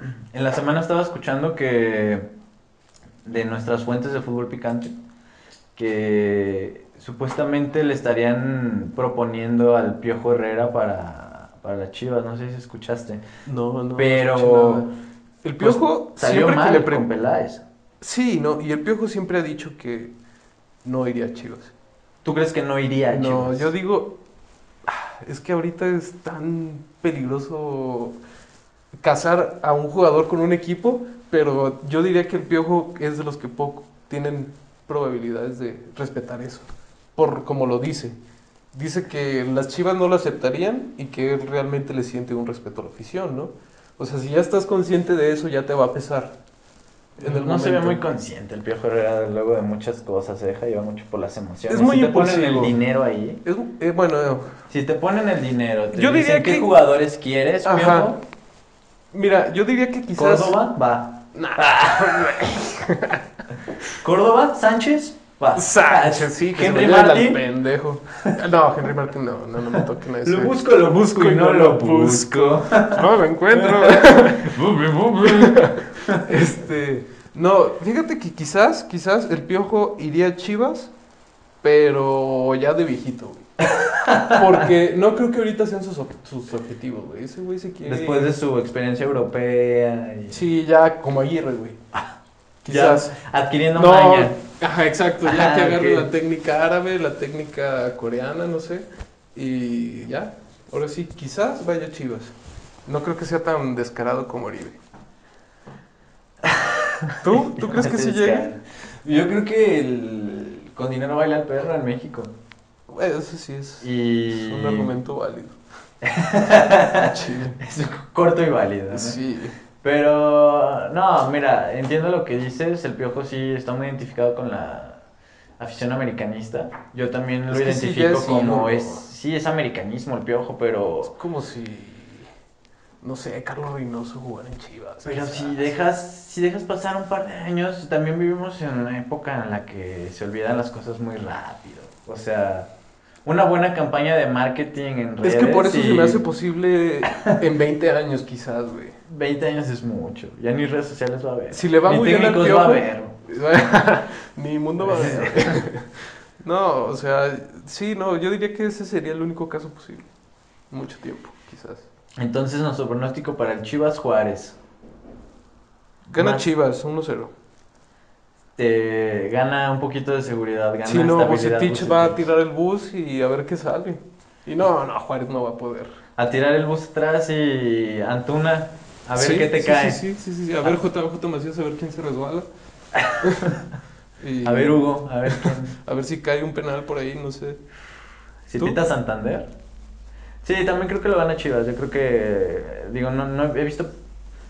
En la semana estaba escuchando que de nuestras fuentes de fútbol picante que supuestamente le estarían proponiendo al Piojo Herrera para para las chivas, no sé si escuchaste. No, no. Pero- no escuché nada. El piojo Pues, salió siempre mal que le pre- con Peláez. Sí, no, y el piojo siempre ha dicho que no iría a Chivas. ¿Tú crees que no iría a No, Chivas? yo digo, ah, es que ahorita es tan peligroso cazar a un jugador con un equipo, pero yo diría que el Piojo es de los que poco tienen probabilidades de respetar eso, por como lo dice. Dice que las Chivas no lo aceptarían y que él realmente le siente un respeto a la afición, ¿no? O sea, si ya estás consciente de eso, ya te va a pesar. en el no se ve momento. muy consciente el Piojo Herrera luego de muchas cosas, se deja llevar mucho por las emociones. Es muy si te ponen el impulsivo. dinero ahí, Es, eh, bueno, si te ponen el dinero, te Yo dicen diría qué que- jugadores quieres, Ajá. Piojo, mira, yo diría que quizás... Córdoba, va. Nah. Córdoba, Sánchez, va. Sánchez, sí, que Henry se vaya al Martin. pendejo. No, Henry Martin no, no, no me toquen a ese. Lo busco, lo busco y no lo busco. No, lo encuentro. este, no, fíjate que quizás, quizás el Piojo iría a Chivas, pero ya de viejito, güey. Porque no creo que ahorita sean sus, ob- sus objetivos, güey. Ese güey se quiere... Después de su experiencia europea y Sí, ya como Aguirre, güey. ya Quizás... adquiriendo No, maña. ajá, exacto, ya Ajá, que agarre ok. la técnica árabe, la técnica coreana, no sé, y ya, ahora sí, quizás vaya a Chivas. No creo que sea tan descarado como Oribe. ¿Tú? ¿Tú crees que sí llegue? Yo creo que el- con dinero baila el perro en México. Bueno, eso sí es, es Y un argumento válido. Chile. es corto y válido. ¿no? Sí. Pero no, mira, entiendo lo que dices. El piojo sí está muy identificado con la afición americanista. Yo también lo Es que sí, ya identifico es como ídolo. es. Sí, es americanismo el piojo, pero. Es como si, no sé, Carlos Reynoso jugara en Chivas. Pero quizás. si dejas, si dejas pasar un par de años, también vivimos en una época en la que se olvidan las cosas muy rápido. O sea, una buena campaña de marketing en redes. Es que por eso y se me hace posible en 20 años quizás, güey. 20 años es mucho. Ya ni redes sociales va a haber. Si le va ni muy bien al técnicos Piojo. va a haber. Ni mundo va a ver. No, o sea, sí, no, yo diría que ese sería el único caso posible. Mucho tiempo, quizás. Entonces nuestro pronóstico para el Chivas Juárez. Gana Más- Chivas 1-0. eh, gana un poquito de seguridad, gana Si no, estabilidad. Bucetich va a Bucetich. tirar el bus y a ver qué sale. Y no, no, Juárez no va a poder. A tirar el bus atrás y Antuna, a ver Sí, qué te sí, cae. Sí, sí, sí, sí, A ver, JJ Macías, a ver quién se resbala. Y A ver Hugo, a ver quién. A ver si cae un penal por ahí, no sé. Si ¿Tú? pita Santander. Sí, también creo que lo van a Chivas. Yo creo que. Digo, no, no he visto